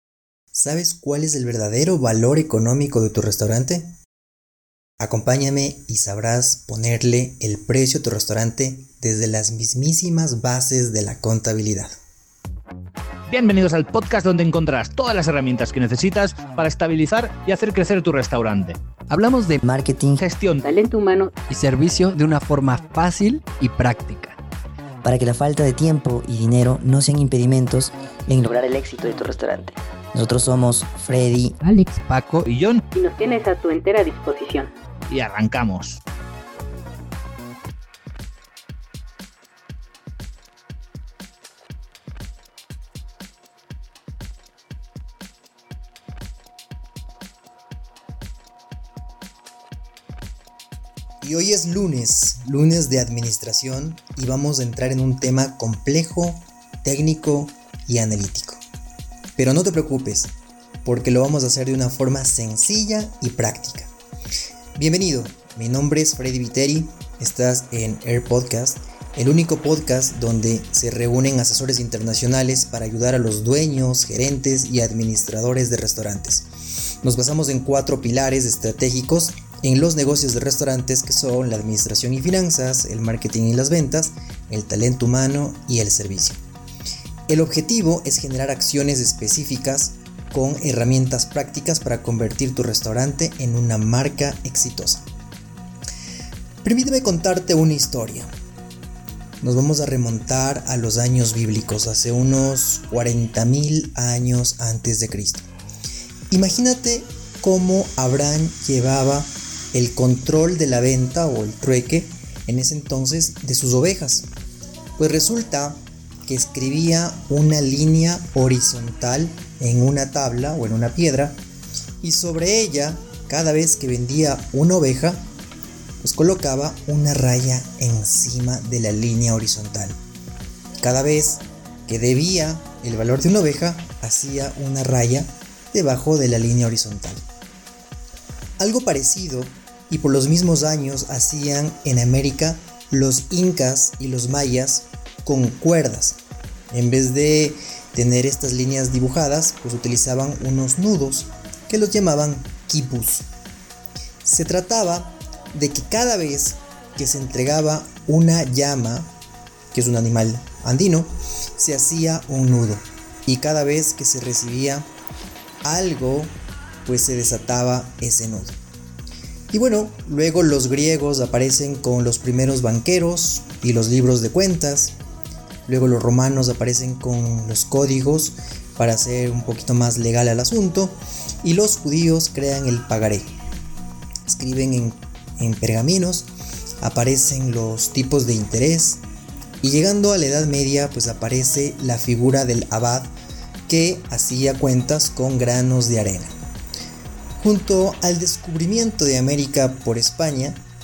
¿Sabes cuál es el verdadero valor económico de tu restaurante? Acompáñame y sabrás ponerle el precio a tu restaurante desde las mismísimas bases de la contabilidad. Bienvenidos al podcast donde encontrarás todas las herramientas que necesitas para estabilizar y hacer crecer tu restaurante. Hablamos de marketing, Gestión, talento humano y servicio de una forma fácil y práctica. Para que la falta de tiempo y dinero no sean impedimentos en lograr el éxito de tu restaurante. Nosotros somos Freddy, Alex, Paco y John y nos tienes a tu entera disposición. y arrancamos. Es lunes, lunes de administración y vamos a entrar en un tema complejo, técnico y analítico. Pero no te preocupes, porque lo vamos a hacer de una forma sencilla y práctica. Bienvenido, mi nombre es Freddy Viteri, estás en Air Podcast, el único podcast donde se reúnen asesores internacionales para ayudar a los dueños, gerentes y administradores de restaurantes. Nos basamos en cuatro pilares estratégicos en los negocios de restaurantes que son la administración y finanzas, el marketing y las ventas, el talento humano y el servicio. El objetivo es generar acciones específicas con herramientas prácticas para convertir tu restaurante en una marca exitosa. Permíteme contarte una historia. Nos vamos a remontar a los años bíblicos, hace unos 40.000 años antes de Cristo. Imagínate cómo Abraham llevaba el control de la venta o el trueque en ese entonces de sus ovejas. Pues resulta que escribía una línea horizontal en una tabla o en una piedra y sobre ella, cada vez que vendía una oveja, pues colocaba una raya encima de la línea horizontal. Cada vez que debía el valor de una oveja, hacía una raya debajo de la línea horizontal. Algo parecido y por los mismos años hacían en América los incas y los mayas con cuerdas. En vez de tener estas líneas dibujadas, pues utilizaban unos nudos que los llamaban quipus. Se trataba de que cada vez que se entregaba una llama, que es un animal andino, se hacía un nudo. Y cada vez que se recibía algo, pues se desataba ese nudo. Y bueno, luego los griegos aparecen con los primeros banqueros y los libros de cuentas. Luego los romanos aparecen con los códigos para hacer un poquito más legal el asunto. Y los judíos crean el pagaré. Escriben en, en pergaminos, aparecen los tipos de interés. Y llegando a la Edad Media, pues aparece la figura del abad que hacía cuentas con granos de arena. Junto al descubrimiento de América por España,